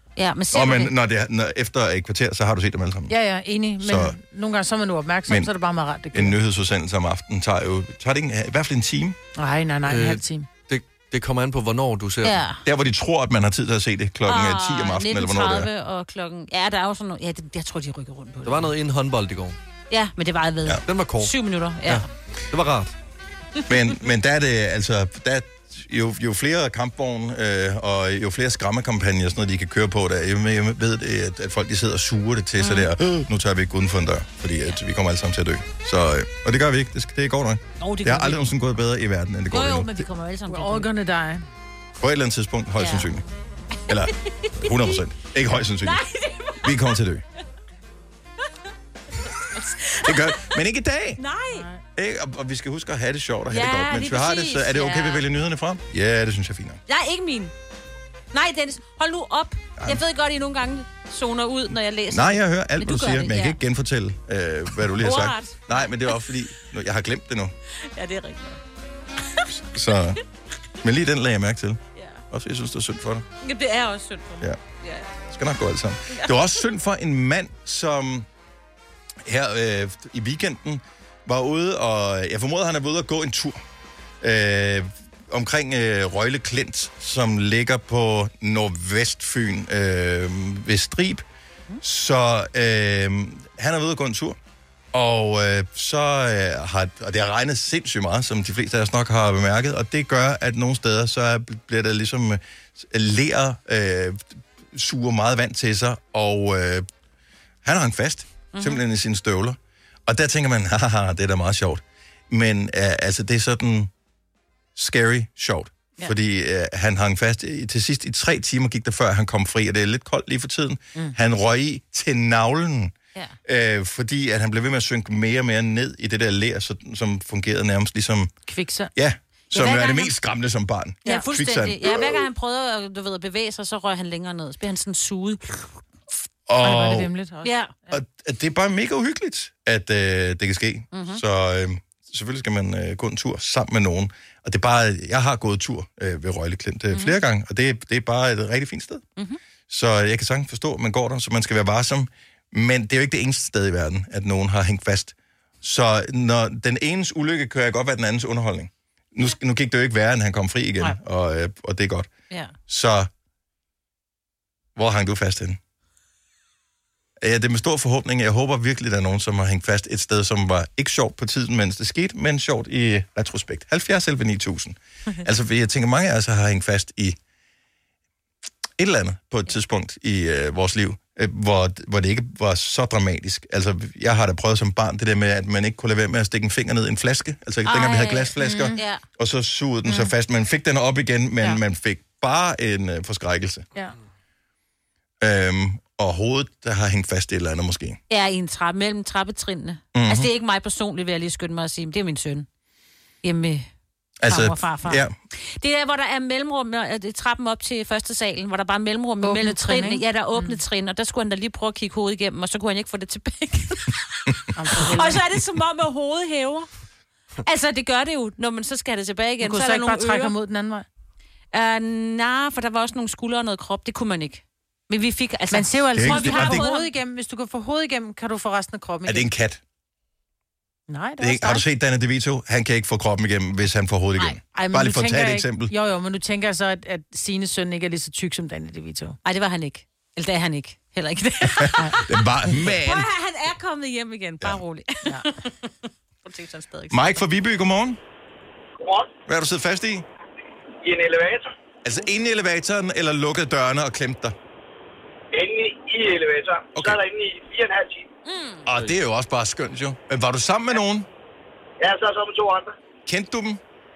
Ja, men man, Nå, men når det er, når, efter et kvarter, så har du set dem alle sammen. Ja, ja, enig. Men Så- så... nogle gange så er man nu opmærksom, Men- men... så er det bare meget rart, det En kører. nyhedsudsendelse om aftenen tager jo, tager det ikke, en- i hvert fald en time. Nej, nej, nej, en Øh, halv time. Det, det kommer an på, hvornår du ser Ja. den. Der, hvor de tror, at man har tid til at se det klokken Og er 10 om Ah, aftenen, eller hvornår det er. 19.30 og klokken... Ja, der er jo sådan noget... Ja, det, jeg tror, de rykker rundt på det. Der var noget inden håndbold i går. Ja, men det var, jeg ved. Ja. Den var kort. Syv minutter, ja. ja. Det var rart. Men, men der er det, altså, der, jo, jo flere kampvogne øh, og jo flere skræmmekampagner, og sådan noget, de kan køre på, der, jeg, jeg ved, det, at, at folk de sidder og suger det til mm. sig der. "Øh, Nu tager vi ikke uden for en dør, fordi at vi kommer alle sammen til at dø. Så, øh, og det gør vi ikke. Det, skal- det går nok. Jo, det det gør har vi. aldrig nogensinde gået bedre i verden, end det går Jo, lige jo, nu. men vi kommer alle sammen. til We're all gonna die. På et eller andet tidspunkt, højst Ja. sandsynligt. Eller 100 procent. Ikke højst sandsynligt. Vi kommer til at dø. Det gør, men ikke i dag. Nej. Ikke? Og, og vi skal huske at have det sjovt og have Ja, det godt. Mens lige vi har det, præcis, så er det okay, ja. vi vælger nyhederne frem? Ja, det synes jeg er fint. nok. Nej, ikke min. Nej, Dennis, hold nu op. Jeg ved godt, I nogle gange zoner ud, når jeg læser. Nej, jeg hører alt, Men hvad du, gør siger, det, men jeg ja. kan ikke genfortælle, øh, hvad du lige har sagt. Ordret. Nej, men det er også fordi, nu, jeg har glemt det nu. Ja, det er rigtigt. Så, men lige den lagde jeg mærke til. Også jeg synes, det er synd for dig. Jamen, Det er også synd for mig. Ja. ja. Det skal nok gå alt sammen. Det var også synd for en mand, som her øh, i weekenden var ude, og jeg formoder, han er ude at gå en tur øh, omkring øh, Røgle Klint, som ligger på Nordvestfyn øh, ved Strib. Så øh, han er ude at gå en tur, og øh, så øh, har og det har regnet sindssygt meget, som de fleste af os nok har bemærket, og det gør, at nogle steder, så er- bliver der ligesom øh, ler, øh, suger meget vand til sig, og øh, han hang fast, Mhm. mm-hmm. simpelthen i sine støvler. Og der tænker man, haha, det er da meget sjovt. Men øh, altså, det er sådan scary sjovt. Ja. Fordi øh, han hang fast i, til sidst i tre timer gik der før han kom fri, og det er lidt koldt lige for tiden. Mm. Han røg i til navlen, ja. øh, fordi at han blev ved med at synke mere og mere ned i det der ler, så, som fungerede nærmest ligesom... Kviksand. Ja, som hver ja, er det gang mest skræmmende som barn. Ja, ja Kviksand. fuldstændig. Ja, hver gang han prøvede at, du ved, at bevæge sig, så røg han længere ned. Så bliver han sådan suget. Og, Ja. Og at det er bare mega uhyggeligt, at øh, det kan ske. Mm-hmm. Mhm. Så øh, selvfølgelig skal man øh, gå en tur sammen med nogen. Og det er bare, jeg har gået tur øh, ved Røgle Klint Mhm. øh, mm-hmm. flere gange, og det, det er bare et rigtig fint sted. Mm-hmm. Så jeg kan sagtens forstå, at man går der, så man skal være varsom. Men det er jo ikke det eneste sted i verden, at nogen har hængt fast. Så når den enes ulykke kan jeg godt være den andens underholdning. Nu, sk- nu gik det jo ikke værre, end han kom fri igen, Nej. og, øh, og det er godt. Ja. Så hvor hang du fast henne? Ja, det er med stor forhåbning. Jeg håber virkelig, der er nogen, som har hængt fast et sted, som var ikke sjovt på tiden, mens det skete, men sjovt i retrospekt. 70 11 9000. altså, fordi jeg tænker, mange af os har hængt fast i et eller andet på et tidspunkt i øh, vores liv, øh, hvor, hvor det ikke var så dramatisk. Altså, jeg har da prøvet som barn det der med, at man ikke kunne lade være med at stikke en finger ned i en flaske. Altså, dengang vi havde glasflasker, Mm, ja. og så sugede den mm. så fast. Man fik den op igen, men ja. man fik bare en øh, forskrækkelse. Ja. Øhm, og hovedet, der har hængt fast i et eller andet måske. ja, i en trappe, mellem trappetrinene. Mhm. Mm-hmm. Altså, det er ikke mig personligt, vil jeg lige skynde mig at sige, men det er min søn. Hjemme Altså, altså, farmor og farfar. ja. Det er, hvor der er mellemrum, og det er trappen op til første salen, hvor der bare er mellemrum Åbne mellem trin, trin. ikke? Ja, der er åbne mm. trin, og der skulle han da lige prøve at kigge hovedet igennem, og så kunne han ikke få det tilbage. og så er det som om, at hovedet hæver. Altså, det gør det jo, når man så skal have det tilbage igen. Du kunne er så der ikke nogle bare trække ører. ham ud den anden vej? Uh, nej, for der var også nogle skuldre og noget krop. Det kunne man ikke. Men vi fik... Altså, Man ser jo Det er altså, ikke- at vi det er har ikke- hovedet igennem. Hvis du kan få hovedet igennem, kan du få resten af kroppen Er det en kat? Nej, det Det er ikke, har du set Danny DeVito? Han kan ikke få kroppen igennem, hvis han får hovedet igennem. Ej, men Bare nu lige for at tænker tage et jeg eksempel. Ikke, jo, jo, men nu tænker jeg så, at, at Sines søn ikke er lige så tyk som Danny DeVito. Nej, det var han ikke. Eller det er han ikke. Heller ikke det. Det var, Prøv at man. høre, han er kommet hjem igen. Bare ja. rolig. Ja. Prøv at tænke, han stadig. Mike fra Viby, godmorgen. Godmorgen. Hvad har du siddet fast i? I en elevator. Altså inde i elevatoren, eller lukkede dørene og klemte dig? Inde i elevatoren. Okay. Så er der inde i fire og en halv time. Mm. Og det er jo også bare skønt, jo. Men var du sammen med nogen? Ja, så er jeg så med to andre. Kendte du dem?